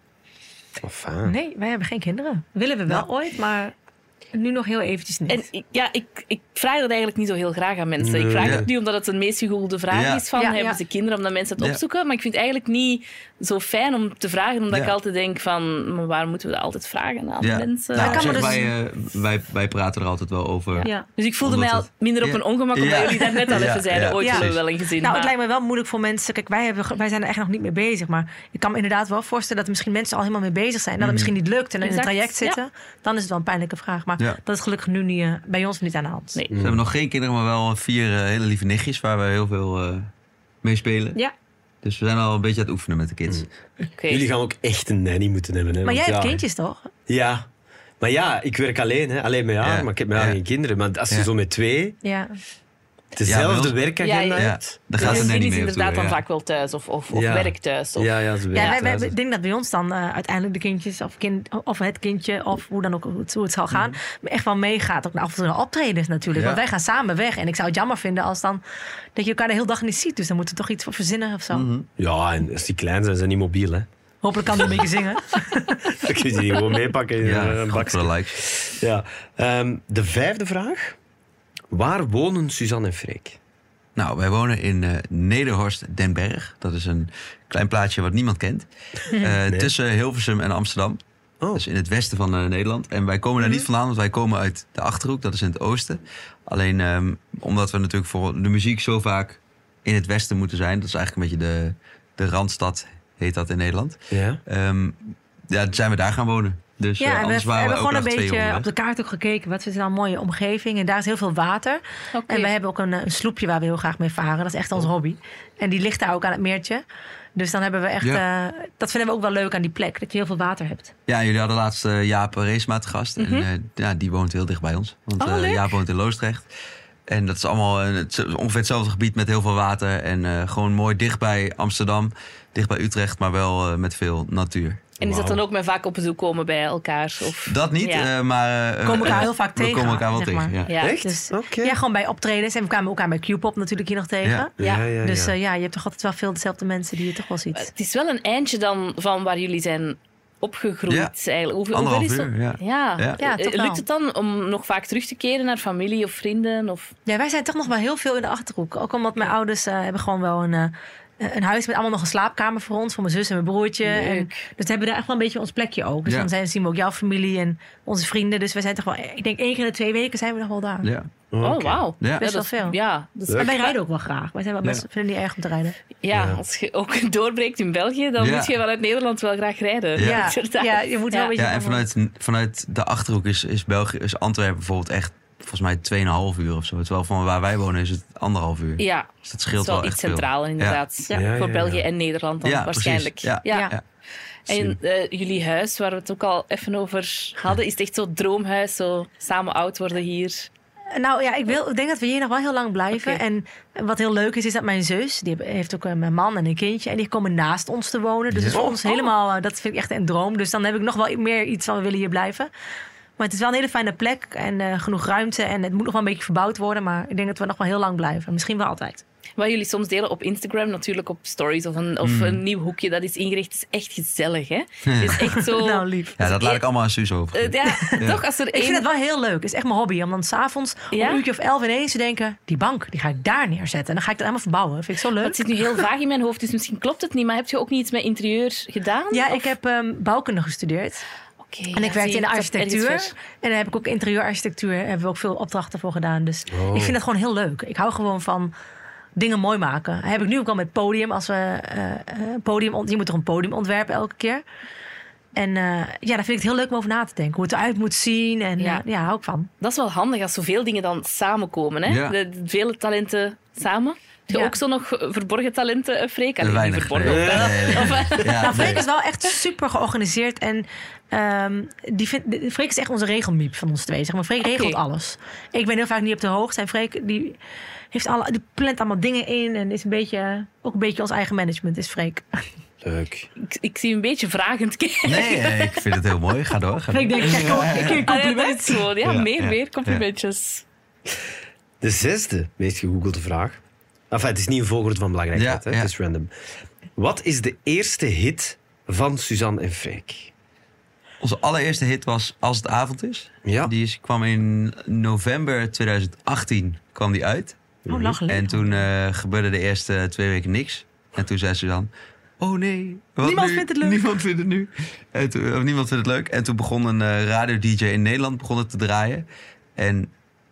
Of, ah. Nee, wij hebben geen kinderen. Willen we wel ooit, maar nu nog heel eventjes niet. Nou. En ik- ja, ik, ik vraag dat eigenlijk niet zo heel graag aan mensen. Ik Nee. vraag Ja. het nu omdat het de meest gegoogelde vraag Ja. is van Ja, hebben ja. ze kinderen, omdat mensen het Ja. opzoeken. Maar ik vind het eigenlijk niet zo fijn om te vragen, omdat Ja. ik altijd denk van, maar waarom moeten we dat altijd vragen aan Ja. mensen? Nou, kan zeg, maar dus- wij, eh, wij, wij praten er altijd wel over. ja. Dus ik voelde Omdat mij al het- minder op Ja. een ongemak, omdat Ja. jullie daar net al Ja, even zeiden, ja, ooit hebben we precies. wel een gezin. Nou, het maar- lijkt me wel moeilijk voor mensen. Kijk, wij, hebben, wij zijn er echt nog niet mee bezig. Maar ik kan me inderdaad wel voorstellen dat er misschien mensen al helemaal mee bezig zijn. Dat het misschien niet lukt en in een Mm. Exact, traject ja. zitten. Dan is het wel een pijnlijke vraag. Maar Ja. dat is gelukkig nu niet, eh, bij ons niet aan de hand. Nee. Ze hebben nog geen kinderen, maar wel vier eh, hele lieve nichtjes waar we heel veel eh, mee spelen. Ja. Dus we zijn al een beetje aan het oefenen met de kids. Oké. Jullie gaan ook echt een nanny moeten hebben. Hè? Maar jij want hebt ja, kindjes toch? Ja. Maar ja, ik werk alleen. Hè. Alleen met haar, Ja. maar ik heb met haar Ja. geen kinderen. Maar als je Ja. zo met twee Ja. Ja, bij dezelfde ons- werkagenda Ja, Ja, hebt... daar Dus gaat jullie ze net zien niet mee op inderdaad toeren, dan ja. vaak wel thuis of, of, of Ja. werk thuis. Of, Ja, ja, ze Ja, werkt wij, wij- thuis. ik denk dat bij ons dan eh, uiteindelijk de kindjes of, kind, of het kindje of hoe dan ook hoe het, hoe het zal gaan, maar echt wel meegaat. Ook naar af en toe naar optredens natuurlijk. Mhm. Ja. Want wij gaan samen weg. En ik zou het jammer vinden als dan dat je elkaar de hele dag niet ziet. Dus dan moeten we toch iets voor verzinnen of zo. Mhm. Ja, en als die klein zijn, zijn die mobiel, hè. Hopelijk kan hij een beetje zingen. Dan kun je die gewoon meepakken in Ja, een goed voor bakje. de likes. Ja. Ehm, de vijfde vraag. Waar wonen Suzanne en Freek? Nou, wij wonen in eh, Nederhorst den Berg. Dat is een klein plaatsje wat niemand kent. Eh, Tussen Hilversum en Amsterdam. Oh. Dus in het westen van eh, Nederland. En wij komen daar Mhm. niet vandaan, want wij komen uit de Achterhoek. Dat is in het oosten. Alleen ehm, omdat we natuurlijk voor de muziek zo vaak in het westen moeten zijn. Dat is eigenlijk een beetje de, de randstad, heet dat in Nederland. Ja. Ehm, ja, toen zijn we daar gaan wonen. Dus eh, Ja, en we anders we waren we hebben ook gewoon een nog twee beetje op onderweg. de kaart ook gekeken. Wat is er nou een mooie omgeving? En daar is heel veel water. Oké. En we hebben ook een, eh, een sloepje waar we heel graag mee varen. Dat is echt ons Oh. hobby. En die ligt daar ook aan het meertje. Dus dan hebben we echt... Ja. eh, dat vinden we ook wel leuk aan die plek. Dat je heel veel water hebt. Ja, jullie hadden laatst eh, Jaap Reesma te gast. Mhm. En eh, ja, die woont heel dicht bij ons. Want Oh, eh, leuk. Jaap woont in Loosdrecht. En dat is allemaal eh, het- ongeveer hetzelfde gebied met heel veel water. En eh, gewoon mooi dicht bij Amsterdam, dicht bij Utrecht, maar wel eh, met veel natuur. En is dat Wauw. dan ook met vaak op bezoek komen bij elkaar? Of, Dat niet, Ja. eh, maar... eh, We komen elkaar eh, heel vaak we tegen, komen elkaar wel zeg tegen, maar. ja. ja. Echt? Dus Oké. ja, gewoon bij optredens. En we kwamen elkaar bij Q-pop natuurlijk hier nog tegen. Ja. Eh, Ja. Dus eh, ja, je hebt toch altijd wel veel dezelfde mensen die je toch wel ziet. Het is wel een eindje dan van waar jullie zijn opgegroeid. Ja. Eigenlijk. Hoeveel, Anderhalf hoeveel is uur, ja. dat? Ja. Ja. Ja, Eh, toch wel. Lukt het dan om nog vaak terug te keren naar familie of vrienden? Of... Ja, wij zijn toch nog wel heel veel in de achterhoek. Ook omdat mijn ouders eh, hebben gewoon wel een, eh, een huis met allemaal nog een slaapkamer voor ons, voor mijn zus en mijn broertje. En, dus we hebben daar echt wel een beetje ons plekje ook. Dus Ja. dan zijn, zien we ook jouw familie en onze vrienden. Dus wij zijn toch wel, ik denk één keer in de twee weken zijn we nog wel daar. Ja. Oh, wauw. Ja. Best dat is- wel veel. Ja, dat is- En wij rijden ook wel graag. Wij zijn wel best, vinden het niet erg om te rijden. ja, als je ook doorbreekt in België, dan Ja. moet je vanuit Nederland wel graag rijden. Ja, ja, Inderdaad. je moet wel een beetje... Ja, en vanuit, vanuit de Achterhoek is, is, België, is Antwerpen bijvoorbeeld echt volgens mij 2,5 uur of zo. Terwijl van waar wij wonen is het anderhalf uur. Ja, Dus dat dat scheelt is wel, wel echt iets centraal inderdaad. Ja. Ja, Voor ja, België ja. en Nederland dan veel. Ja, waarschijnlijk. precies. Ja. Ja. Ja. En eh, jullie huis, waar we het ook al even over hadden, is het echt zo'n droomhuis, zo samen oud worden hier. Nou ja, ik, wil, ik denk dat we hier nog wel heel lang blijven. Oké. En wat heel leuk is, is dat mijn zus, die heb- heeft ook een man en een kindje. En die komen naast ons te wonen. Dus dat is voor ons helemaal, eh, dat vind ik echt een droom. Dus dan heb ik nog wel meer iets van, we willen hier blijven. Maar het is wel een hele fijne plek en eh, genoeg ruimte. En het moet nog wel een beetje verbouwd worden. Maar ik denk dat we nog wel heel lang blijven. Misschien wel altijd. Wat jullie soms delen op Instagram, natuurlijk op stories of een, Mm. of een nieuw hoekje dat is ingericht, is echt gezellig, hè? Is echt zo... Nou, lief. Ja, dat laat ik allemaal aan Suus over. Eh, ja, toch als er Ik vind één... het wel heel leuk. Het is echt mijn hobby. Om dan s'avonds Ja? om een uurtje of elf ineens te denken... die bank, die ga ik daar neerzetten. En dan ga ik dat helemaal verbouwen. Vind ik zo leuk. Het zit nu heel vaag in mijn hoofd, dus misschien klopt het niet. Maar heb je ook niet iets met interieur gedaan? Ja, Of- ik heb ehm, bouwkunde gestudeerd. Oké, En ja, ik werkte zie, in de dat is ergens architectuur. ver. En dan heb ik ook interieurarchitectuur. Daar hebben we ook veel opdrachten voor gedaan. Dus Oh. ik vind dat gewoon heel leuk. Ik hou gewoon van dingen mooi maken. Dat heb ik nu ook al met podium. Als we eh, eh, podium ont- je moet toch een podium ontwerpen elke keer. En eh, ja, dan vind ik het heel leuk om over na te denken. Hoe het eruit moet zien. En eh, Ja. ja, ja hou ik van. Dat is wel handig als zoveel dingen dan samenkomen. Hè? Ja. De, de vele talenten samen. Heb je Ja. ook zo nog verborgen talenten, eh, Freek? Allee, niet Weinig. verborgen. nee. of wel. Nee, nee, nee. Ja, Nou, Freek nee. is wel echt super georganiseerd. En ehm, die vindt- de- Freek is echt onze regelmiep van ons twee. Zeg maar. Freek regelt alles. Ik ben heel vaak niet op de hoogte. En Freek die heeft alle, die plant allemaal dingen in. En is een beetje, ook een beetje ons eigen management, is Freek. Leuk. Ik, ik zie een beetje vragend kijken. Nee, eh, ik vind het heel mooi. Ga door. Ga door. Freek denkt, kijk, oh, ik heb Allee, een dat compliment. is gewoon, ja, Ja, meer, ja, meer complimentjes. De zesde meest gegoogelde vraag. Enfin, het is niet een volgorde van belangrijkheid, Ja, hè? ja. het is random. Wat is de eerste hit van Suzanne en Freek? Onze allereerste hit was Als het avond is. Ja. Die is, kwam in november 2018 kwam die uit. Oh, lang geleden. En toen eh, gebeurde de eerste twee weken niks. En toen zei ze dan... Oh nee. wat Niemand nu? vindt het leuk." Niemand vindt het nu. En toen, of niemand vindt het leuk. En toen begon een radio-dj in Nederland begon het te draaien. En